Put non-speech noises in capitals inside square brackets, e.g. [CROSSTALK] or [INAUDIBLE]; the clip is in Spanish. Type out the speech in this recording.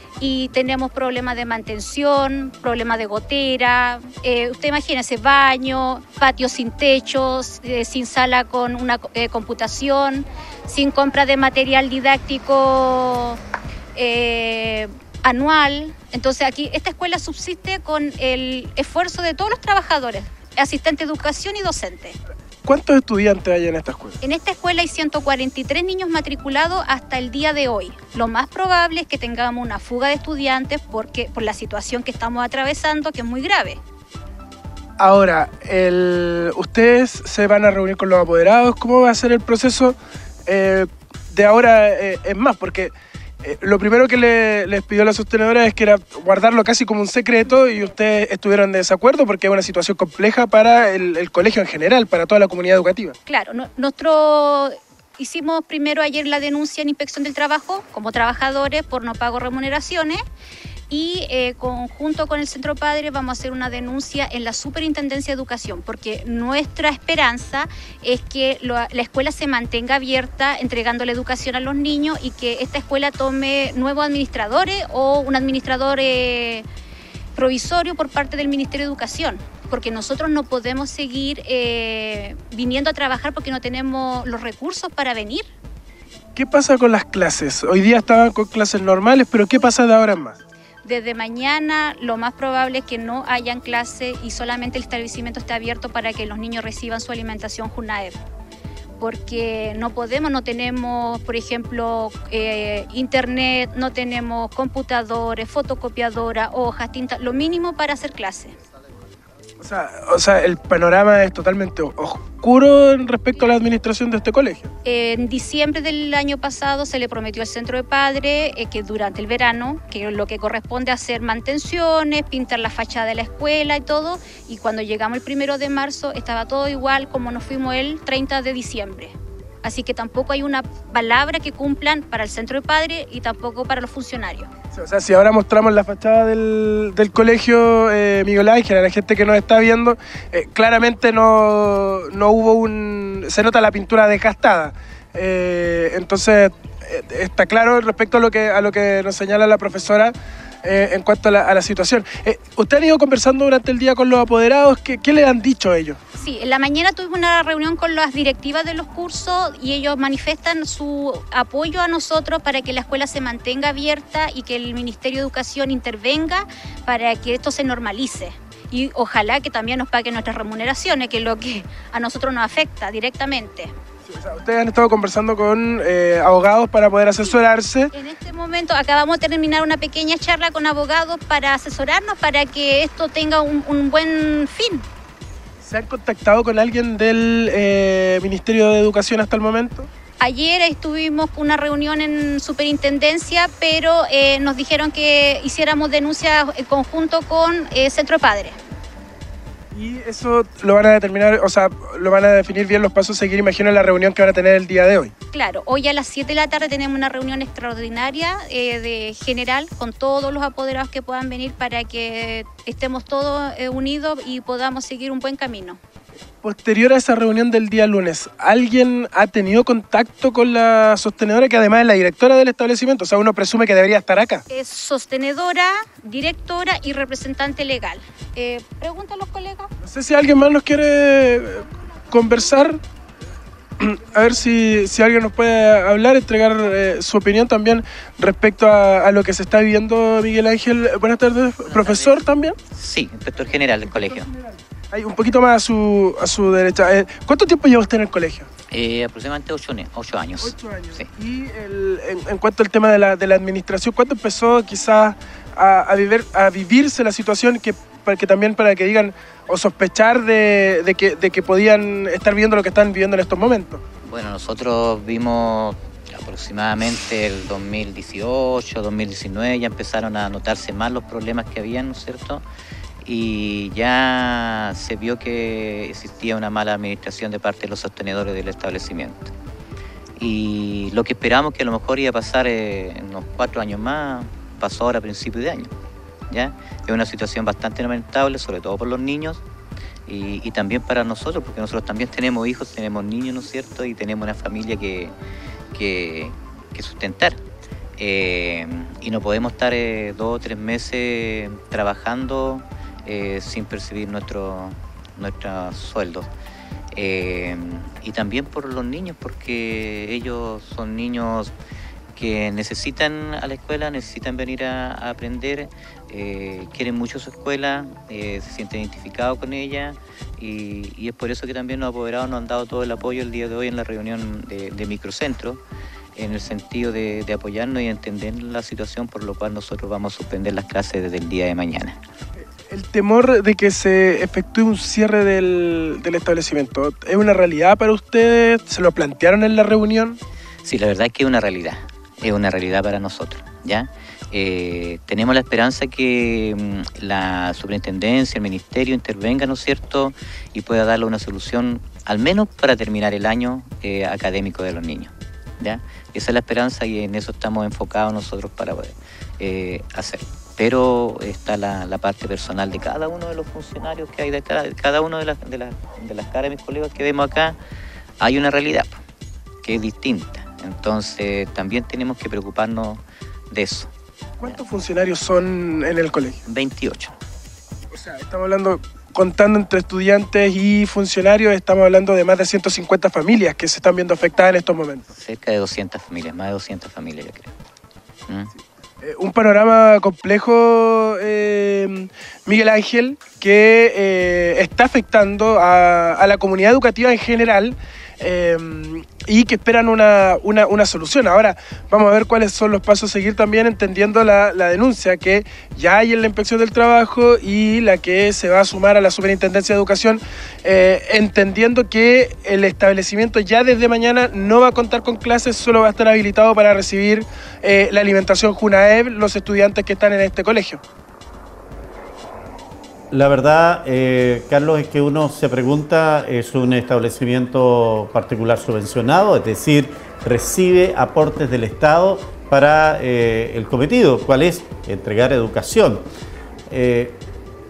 y tenemos problemas de mantención, problemas de gotera. Eh, usted imagínese, baño, patio sin techos, eh, sin sala con una eh, computación, sin compra de material didáctico anual. Entonces aquí esta escuela subsiste con el esfuerzo de todos los trabajadores, asistente de educación y docente. ¿Cuántos estudiantes hay en esta escuela? En esta escuela hay 143 niños matriculados hasta el día de hoy. Lo más probable es que tengamos una fuga de estudiantes porque, por la situación que estamos atravesando, que es muy grave. Ahora, ustedes se van a reunir con los apoderados. ¿Cómo va a ser el proceso eh, de ahora eh, en más? Porque eh, lo primero que le, les pidió la sostenedora es que era guardarlo casi como un secreto y ustedes estuvieron de desacuerdo porque es una situación compleja para el, colegio en general, para toda la comunidad educativa. Claro, nuestro hicimos primero ayer la denuncia en inspección del trabajo como trabajadores por no pago remuneraciones y eh, conjunto con el Centro Padre vamos a hacer una denuncia en la Superintendencia de Educación, porque nuestra esperanza es que la escuela se mantenga abierta, entregando la educación a los niños y que esta escuela tome nuevos administradores o un administrador eh, provisorio por parte del Ministerio de Educación, porque nosotros no podemos seguir eh, viniendo a trabajar porque no tenemos los recursos para venir. ¿Qué pasa con las clases? Hoy día estaban con clases normales, pero ¿qué pasa de ahora en más? Desde mañana lo más probable es que no hayan clase y solamente el establecimiento esté abierto para que los niños reciban su alimentación JUNAEP. Porque no podemos, no tenemos, por ejemplo, eh, internet, no tenemos computadores, fotocopiadora, hojas, tinta, lo mínimo para hacer clase. O sea, el panorama es totalmente oscuro respecto a la administración de este colegio. En diciembre del año pasado se le prometió al centro de padres eh, que durante el verano, que lo que corresponde hacer mantenciones, pintar la fachada de la escuela y todo, y cuando llegamos el primero de marzo estaba todo igual como nos fuimos el 30 de diciembre. Así que tampoco hay una palabra que cumplan para el centro de padres y tampoco para los funcionarios. O sea, si ahora mostramos la fachada del, colegio eh, Miguel Ángel, a la gente que nos está viendo, eh, claramente no, hubo un... se nota la pintura desgastada. Eh, entonces, está claro respecto a lo, que, a lo que nos señala la profesora, eh, en cuanto a la, situación. Eh, ¿Usted ha ido conversando durante el día con los apoderados? ¿Qué, ¿Qué, le han dicho ellos? Sí, en la mañana tuvimos una reunión con las directivas de los cursos y ellos manifiestan su apoyo a nosotros para que la escuela se mantenga abierta y que el Ministerio de Educación intervenga para que esto se normalice y ojalá que también nos paguen nuestras remuneraciones, que es lo que a nosotros nos afecta directamente. Ustedes han estado conversando con eh, abogados para poder asesorarse. En este momento acabamos de terminar una pequeña charla con abogados para asesorarnos para que esto tenga un, buen fin. ¿Se han contactado con alguien del eh, Ministerio de Educación hasta el momento? Ayer estuvimos una reunión en superintendencia, pero eh, nos dijeron que hiciéramos denuncias en conjunto con Centro Padre. Y eso lo van a determinar, o sea, lo van a definir bien los pasos a seguir, imagino, la reunión que van a tener el día de hoy. Claro, hoy a las 7 de la tarde tenemos una reunión extraordinaria eh, de general con todos los apoderados que puedan venir para que estemos todos unidos y podamos seguir un buen camino. Posterior a esa reunión del día lunes, ¿alguien ha tenido contacto con la sostenedora que además es la directora del establecimiento? O sea, uno presume que debería estar acá. Es sostenedora, directora y representante legal. Eh, pregunta a los colegas. No sé si alguien más nos quiere eh, conversar. [CLEARS THROAT] A ver si, alguien nos puede hablar, entregar eh, su opinión también respecto a, lo que se está viviendo, Miguel Ángel. Buenas tardes, profesor también. Sí, inspector general del colegio un poquito más a su, a su derecha. Eh, ¿Cuánto tiempo lleva usted en el colegio? Eh, aproximadamente ocho, años. Ocho años. Y en, cuanto al tema de la, de la administración, ¿cuánto empezó quizás a, a, vivir, a vivirse la situación que, para que también para que digan o sospechar de, de, que, de que podían estar viendo lo que están viviendo en estos momentos? Bueno, nosotros vimos aproximadamente el 2018, 2019, ya empezaron a notarse más los problemas que habían, ¿no es cierto? Y ya se vio que existía una mala administración de parte de los sostenedores del establecimiento. Y lo que esperamos que a lo mejor iba a pasar eh, en unos cuatro años más, pasó ahora a principios de año. ¿ya? Es una situación bastante lamentable, sobre todo por los niños y, también para nosotros, porque nosotros también tenemos hijos, tenemos niños, ¿no es cierto? Y tenemos una familia que, que, sustentar. Eh, y no podemos estar eh, dos o tres meses trabajando eh, sin percibir nuestro, nuestros sueldos. Eh, y también por los niños, porque ellos son niños que necesitan a la escuela, necesitan venir a, aprender, eh, quieren mucho su escuela, se sienten identificados con ella y, es por eso que también los apoderados nos han dado todo el apoyo el día de hoy en la reunión de, microcentro, en el sentido de, de apoyarnos y entender la situación por lo cual nosotros vamos a suspender las clases desde el día de mañana el temor de que se efectúe un cierre del, establecimiento, ¿es una realidad para ustedes? ¿Se lo plantearon en la reunión? Sí, la verdad es que es una realidad, es una realidad para nosotros, ¿ya? Eh, tenemos la esperanza que mm, la superintendencia, el ministerio intervenga, ¿no es cierto?, y pueda darle una solución, al menos para terminar el año eh, académico de los niños, ¿ya? Esa es la esperanza y en eso estamos enfocados nosotros para poder eh, hacerlo pero está la, parte personal de cada uno de los funcionarios que hay de cada, uno de las, de, las, caras de mis colegas que vemos acá, hay una realidad que es distinta. Entonces también tenemos que preocuparnos de eso. ¿Cuántos funcionarios son en el colegio? 28. O sea, estamos hablando, contando entre estudiantes y funcionarios, estamos hablando de más de 150 familias que se están viendo afectadas en estos momentos. Cerca de 200 familias, más de 200 familias yo creo. ¿Mm? Eh, un panorama complejo, eh, Miguel Ángel, que eh, está afectando a, la comunidad educativa en general y que esperan una, solución. Ahora vamos a ver cuáles son los pasos a seguir también entendiendo la, denuncia que ya hay en la inspección del trabajo y la que se va a sumar a la superintendencia de educación, eh, entendiendo que el establecimiento ya desde mañana no va a contar con clases, solo va a estar habilitado para recibir eh, la alimentación Junaev los estudiantes que están en este colegio. La verdad, eh, Carlos, es que uno se pregunta, ¿es un establecimiento particular subvencionado? Es decir, recibe aportes del Estado para eh, el cometido, ¿cuál es? Entregar educación. Eh,